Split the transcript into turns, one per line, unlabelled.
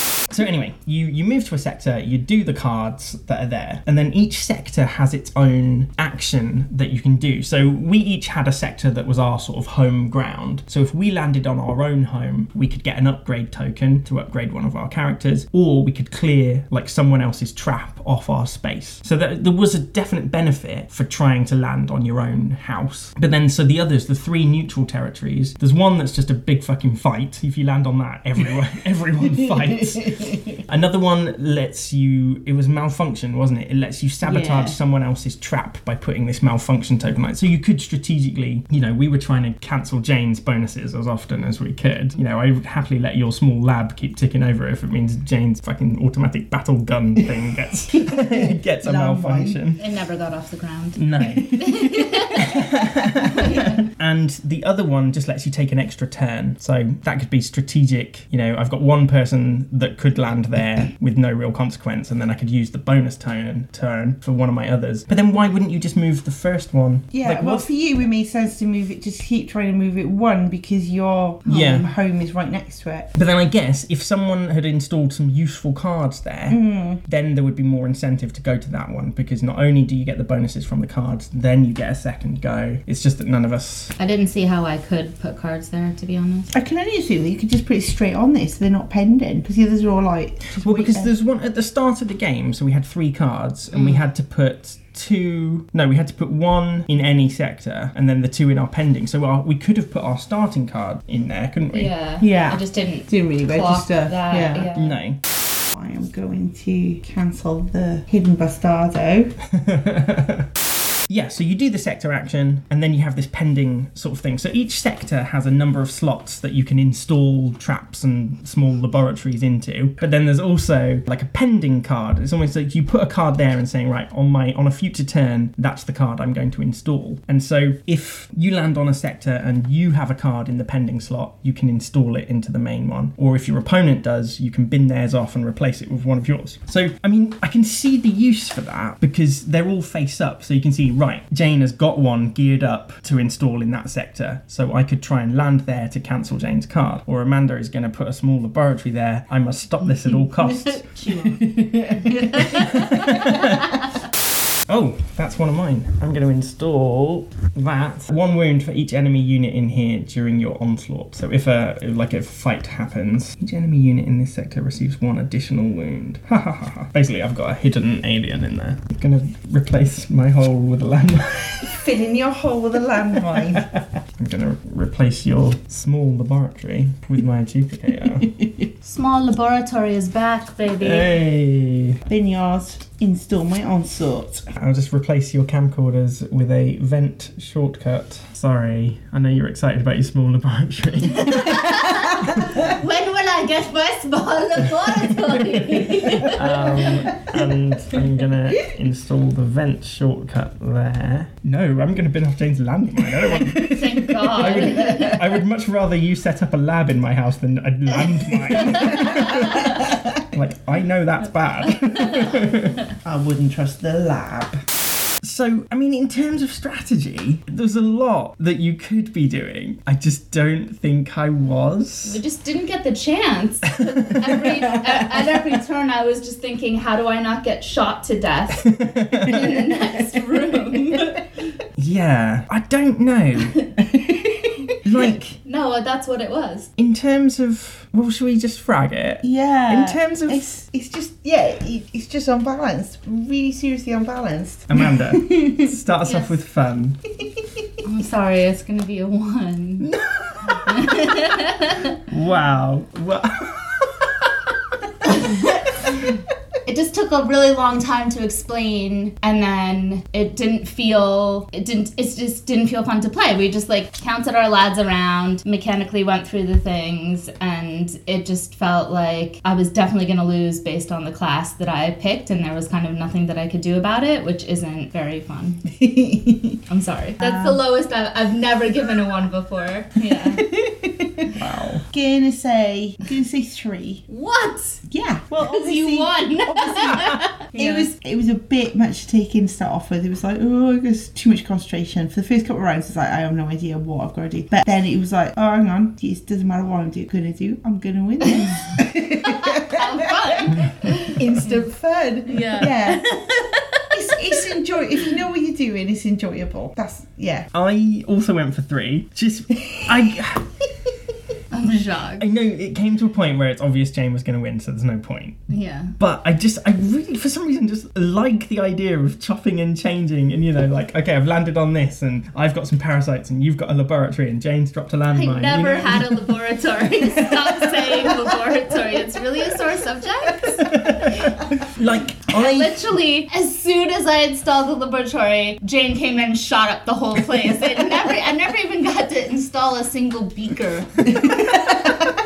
So anyway, you you move to a sector, you do the cards that are there, and then each sector has its own action that you can do. So we each had a sector that was our sort of home ground. So if we landed on our own home, we could get an upgrade token to upgrade one of our characters, or we could clear like someone else's trap off our space. So that, there was a definite benefit for trying to land on your own house. But then so the others, the three neutral territories, there's one that's just a big fucking fight. If you land on that, everyone everyone fights. Another one lets you. It was malfunction, wasn't it? It lets you sabotage
Yeah.
someone else's trap by putting this malfunction token on. it. So you could strategically, you know, we were trying to cancel Jane's bonuses as often as we could. You know, I would happily let your small lab keep ticking over if it means Jane's fucking automatic battle gun thing gets gets a
Landmine.
malfunction.
It never got off the ground.
No. and the other one just lets you take an extra turn. So that could be strategic. You know, I've got one person that could land there with no real consequence, and then I could use the bonus turn turn for one of my others. But then why wouldn't you just move the first one?
Yeah,
Like,
well,
what's-
for you, it made sense to move it. Just keep trying to move it one because your um,
Yeah.
home is right next to it.
But then I guess if someone had installed some useful cards there, then there would be more incentive to go to that one because not only do you get the bonuses from the cards, then you get a second go. It's just that none of us.
I didn't see how I could put cards there, to be honest.
I can only assume that you could just put it straight on there, so they're not pending because the others are all like. Just
Well,
wait
because
there.
there's one at the start of the game, so we had three cards and we had to put two. No, we had to put one in any sector and then the two in our pending. So our, we could have put our starting card in there, couldn't we?
Yeah.
Yeah.
I just didn't.
didn't really
clock
register.
That.
uh, yeah.
uh, Yeah.
No.
I am going to cancel the hidden bastardo.
Yeah, so you do the sector action, and then you have this pending sort of thing. So each sector has a number of slots that you can install traps and small laboratories into. But then there's also like a pending card. It's almost like you put a card there and saying, right, on my on a future turn, that's the card I'm going to install. And so if you land on a sector and you have a card in the pending slot, you can install it into the main one. Or if your opponent does, you can bin theirs off and replace it with one of yours. So, I mean, I can see the use for that because they're all face up. So you can see, right, Jane has got one geared up to install in that sector. So I could try and land there to cancel Jane's card. Or Amanda is going to put a small laboratory there. I must stop this at all costs. Oh, that's one of mine. I'm going to install that. One wound for each enemy unit in here during your onslaught. So if a like a fight happens, each enemy unit in this sector receives one additional wound. Ha ha ha ha. Basically, I've got a hidden alien in there. I'm going to replace my hole with a landmine.
Fill in your hole with a landmine.
I'm going to replace your small laboratory with my duplicator.
Small laboratory is back, baby.
hey.
Vineyards, install my onslaught.
I'll just replace your camcorders with a vent shortcut. Sorry, I know you're excited about your small laboratory.
When will I get my small laboratory?
um, and I'm gonna install the vent shortcut there. No, I'm gonna bin off Jane's landmine. I don't want.
Thank
I would,
God.
I would much rather you set up a lab in my house than a landmine. like I know that's bad.
I wouldn't trust the lab.
So I mean, in terms of strategy, there's a lot that you could be doing. I just don't think I was.
I just didn't get the chance. Every, at, at every turn, I was just thinking, how do I not get shot to death in the next room?
Yeah, I don't know. like
no, that's what it was.
in terms of, well, should we just frag it?
Yeah.
In terms of-
it's it's just yeah, it, it's just unbalanced. Really seriously unbalanced.
Amanda, start us off with fun.
I'm sorry, it's gonna be a one.
Wow. Well,
It just took a really long time to explain, and then it didn't feel it didn't it just didn't feel fun to play. We just like counted our lads around, mechanically went through the things, and it just felt like I was definitely gonna lose based on the class that I picked, and there was kind of nothing that I could do about it, which isn't very fun. I'm sorry. That's the lowest I've, I've never given a one before. Yeah.
wow.
Gonna say gonna say three.
what?
Yeah. Well
Because you won.
It was it was a bit much to take in to start off with. It was like, oh there's too much concentration. For the first couple of rounds it's like I have no idea what I've got to do. But then it was like, oh hang on, it doesn't matter what I'm do, gonna do, I'm gonna win this. Instant fun.
Yeah.
Yeah. It's, it's enjoy if you know what you're doing, it's enjoyable. That's yeah.
I also went for three. Just, I,
I'm shocked.
I know it came to a point where it's obvious Jane was going to win, so there's no point.
Yeah.
But I just, I really, for some reason, just like the idea of chopping and changing, and you know, like, okay, I've landed on this, and I've got some parasites, and you've got a laboratory, and Jane's dropped a
I
landmine.
never
you know?
had a laboratory. Stop saying laboratory. It's really a sore subject.
Like,
I
I.
literally, as soon as I installed the laboratory, Jane came in and shot up the whole place. It never, I never even got to install a single beaker.